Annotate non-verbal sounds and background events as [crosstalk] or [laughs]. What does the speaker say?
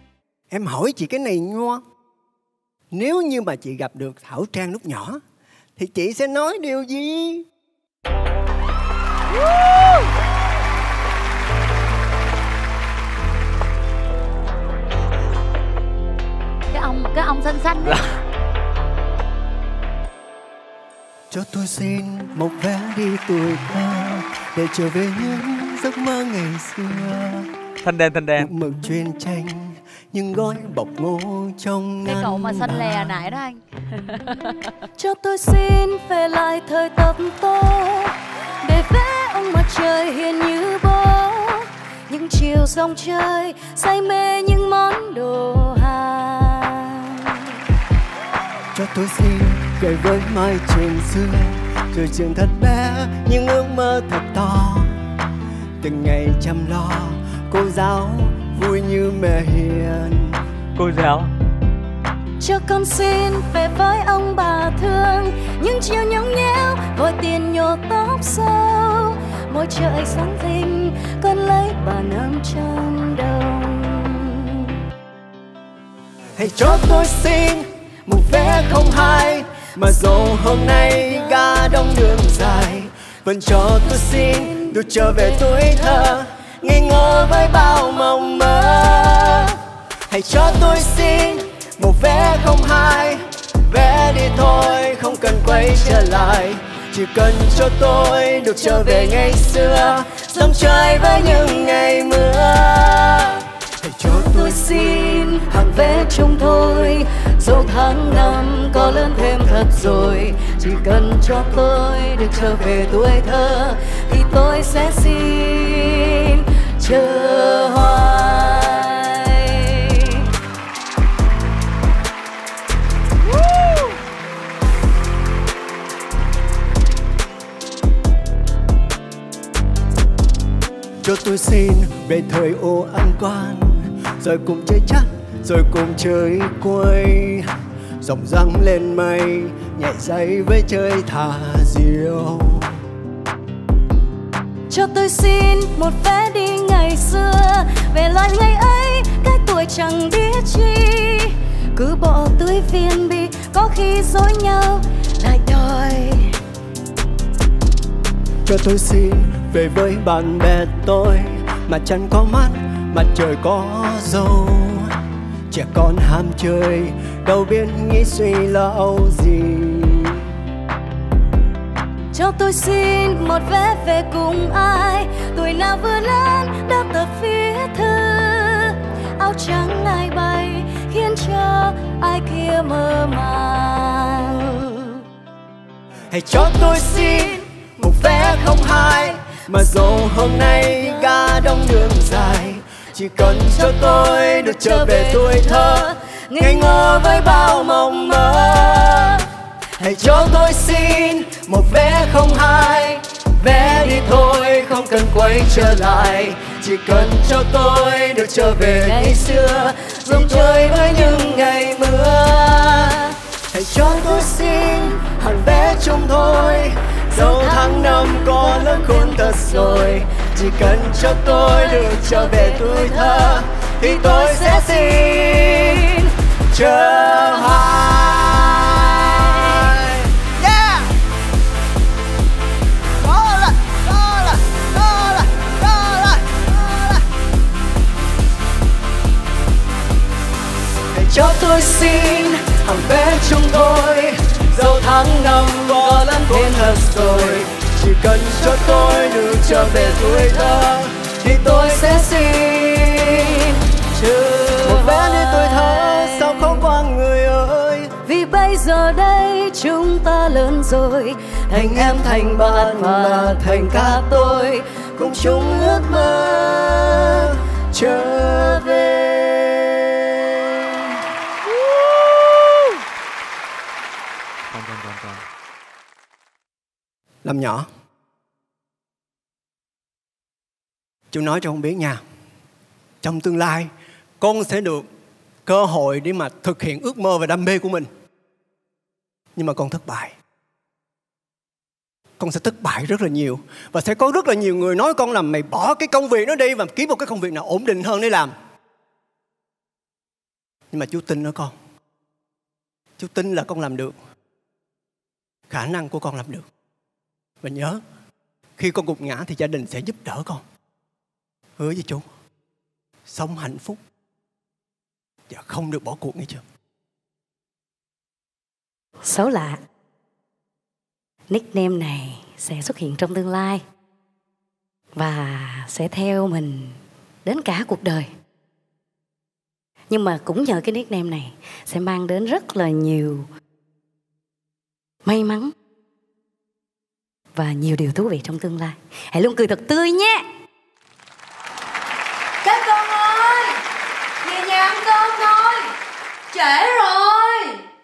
Em hỏi chị cái này nha Nếu như mà chị gặp được Thảo Trang lúc nhỏ Thì chị sẽ nói điều gì? Cái ông cái ông xanh xanh đấy [laughs] Cho tôi xin một vé đi tuổi thơ Để trở về những giấc mơ ngày xưa thanh đen thanh đen. Mực chuyên tranh Nhưng gói bọc ngô trong cái cậu mà xanh lè nãy đó anh. [laughs] Cho tôi xin về lại thời tập tô để vẽ ông mặt trời hiền như bố. Những chiều dòng chơi say mê những món đồ hàng. Cho tôi xin kể với mái trường xưa Rồi trường thật bé nhưng ước mơ thật to. Từng ngày chăm lo cô giáo vui như mẹ hiền. Cô giáo. Cho con xin về với ông bà thương những chiều nhõng nhẽo vội tiền nhổ tóc sâu. Mỗi trời sáng tinh con lấy bà năm trăm đồng. Hãy cho tôi xin một vé không hai Mà dẫu hôm nay ga đông đường dài Vẫn cho tôi xin được trở về tuổi thơ Ngây ngô với bao mộng mơ. Hãy cho tôi xin một vé không hai. Vé đi thôi, không cần quay trở lại. Chỉ cần cho tôi được trở về ngày xưa. Sống chơi với những ngày mưa. Hãy cho tôi xin hàng vé chung thôi. Dẫu tháng năm có lớn thêm thật rồi. Chỉ cần cho tôi được trở về tuổi thơ, thì tôi sẽ xin chờ hoài. Cho tôi xin về thời ô ăn quan, rồi cùng chơi chắc, rồi cùng chơi quay dòng răng lên mây, nhảy dây với chơi thả diều cho tôi xin một vé đi ngày xưa. Về lại ngày ấy, cái tuổi chẳng biết chi. Cứ bỏ tươi phiền bi có khi dối nhau lại đòi. Cho tôi xin về với bạn bè tôi, mà chẳng có mắt, mà trời có dâu trẻ con ham chơi, đâu biết nghĩ suy lo âu gì cho tôi xin một vé về cùng ai? Tuổi nào vừa lớn đã tập viết thư. Áo trắng ai bay, khiến cho ai kia mơ màng. Hãy cho tôi xin một vé không hai, mà dù hôm nay ga đông đường dài, chỉ cần cho tôi được trở về tuổi thơ, ngây ngô với bao mộng mơ hãy cho tôi xin một vé không hai. Vé đi thôi, không cần quay trở lại. Chỉ cần cho tôi được trở về ngày xưa Dùng chơi với những ngày mưa. Hãy cho tôi xin hàng vé chung thôi. Dẫu tháng năm có lớn khôn thật rồi, chỉ cần cho tôi được trở về tuổi thơ, thì tôi sẽ xin. Chờ hai. Cho tôi xin hàng vé chung tôi dẫu tháng năm có lắm quên thật rồi chỉ cần cho tôi được trở về tuổi thơ thì tôi sẽ xin. Chờ một vé đi tuổi thơ sao không qua người ơi? Vì bây giờ đây chúng ta lớn rồi thành em thành bạn và thành cả tôi cùng chung ước mơ trở về con con con con Lâm nhỏ. Chú nói cho con biết nha. Trong tương lai, Con sẽ được cơ hội để mà thực hiện ước mơ và đam mê của mình. Nhưng mà con thất bại. Con sẽ thất bại rất là nhiều Và sẽ có rất là nhiều người nói con là Mày bỏ cái công việc đó đi Và kiếm một cái công việc nào ổn định hơn để làm. Nhưng mà chú tin đó con. Chú tin là con làm được khả năng của con làm được. Và nhớ, khi con gục ngã thì gia đình sẽ giúp đỡ con. Hứa với chú sống hạnh phúc và không được bỏ cuộc nghe chưa? Xấu lạ, Nickname này sẽ xuất hiện trong tương lai Và sẽ theo mình đến cả cuộc đời. Nhưng mà cũng nhờ cái nickname này Sẽ mang đến rất là nhiều may mắn. Và nhiều điều thú vị trong tương lai. Hãy luôn cười thật tươi nhé!